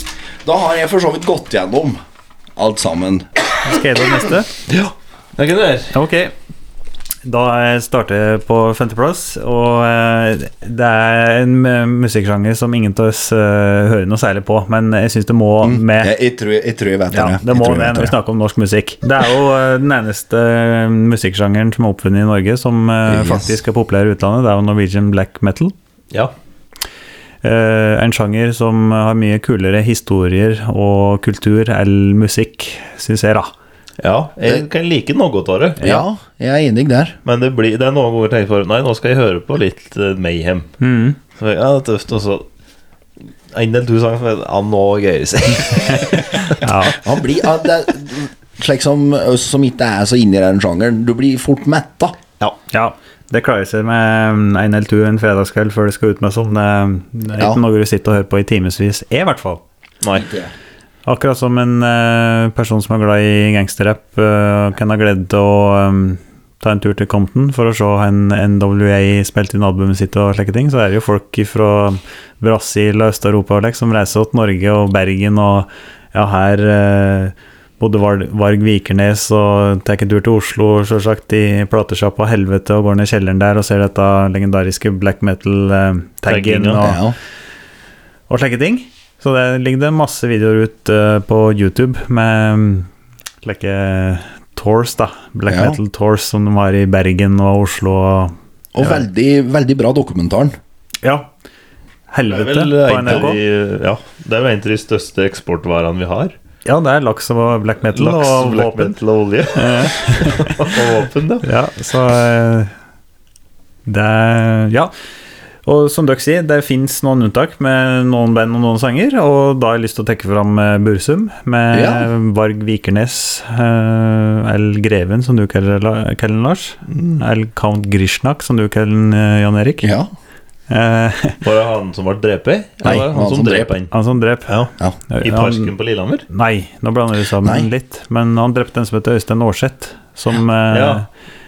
Da har jeg for så vidt gått gjennom alt sammen. Skal jeg ta neste? Det kan du gjøre. Ok. Da jeg starter jeg på femteplass, og eh, det er en eh, musikksjanger som ingen av oss eh, hører noe særlig på, men jeg syns det må Mm. med. Jeg, jeg, tror, jeg tror jeg vet det. Ja, det Jeg må tror jeg det vet når vi det. snakker om norsk musikk. Det er jo eh, den eneste eh, musikksjangeren som er oppfunnet i Norge som eh, Yes. faktisk er populær i utlandet. Det er jo Norwegian black metal. Ja. Eh, en sjanger som har mye kulere historier og kultur enn musikk, syns jeg, da. ja. Jeg kan like noe godt av det. Ja, jeg er enig der. Men det, blir, det er noen ganger jeg tenker for Nei, nå skal jeg høre på litt eh, Mayhem. Så jeg, ja, det er tøft, og så En del to sanger som heter Ja, nå gøyer det seg. Han blir, ja, det, er- slik som oss som ikke er så inni den sjangeren, du blir fort metta. Ja. Ja, det klarer seg med mm, en eller to en fredagskveld før det skal ut med sånn. Det det er Ja. ikke noe du sitter og hører på i timevis, jeg i hvert fall. Nei. Akkurat som en eh, person som er glad i gangsterrapp, eh, kan ha glede av å eh, ta en tur til Compton for å se en NWA spilt inn albumet sitt og slike ting, så er det jo folk fra Brasil og Øst-Europa og lek som reiser til Norge og Bergen og ja, her eh, både Var- Varg Vikernes og tar en tur til Oslo, sjølsagt, i platesjappa Helvete og går ned i kjelleren der og ser dette legendariske black metal-taggen. Tagginga, og Ja. og slike ting. Så det ligger det masse videoer ut eh, på YouTube med mm, slike tours, da. Black Ja. metal tours som de har i Bergen og Oslo og Og veldig, veldig bra dokumentaren. Ja. Det er Helvete vel eh, på en av NRK. de, ja, det er jo en av de største eksportvarene vi har. Ja, det er laks og black metal Laks, og black våpen. metal og olje. og våpen, ja. Ja, så eh, Det er Ja. Og som dere sier, det fins noen unntak med noen band og noen sanger, og da har jeg lyst til å trekke fram eh, Bursum med Ja. Varg Vikernes, eh, El Greven, som du kaller la- kaller den, Lars, El Count Grishnak, som du kaller den, eh, Jan Erik. Mm. Ja. Eh, Var det han som var dreper? Nei, Eller var det han, som drep en? han som drep Eh, Ja. I parken på Lillehammer? Nei, nå blander vi sammen litt, men han drepte en som heter Øystein Aarseth, som eh, Ja.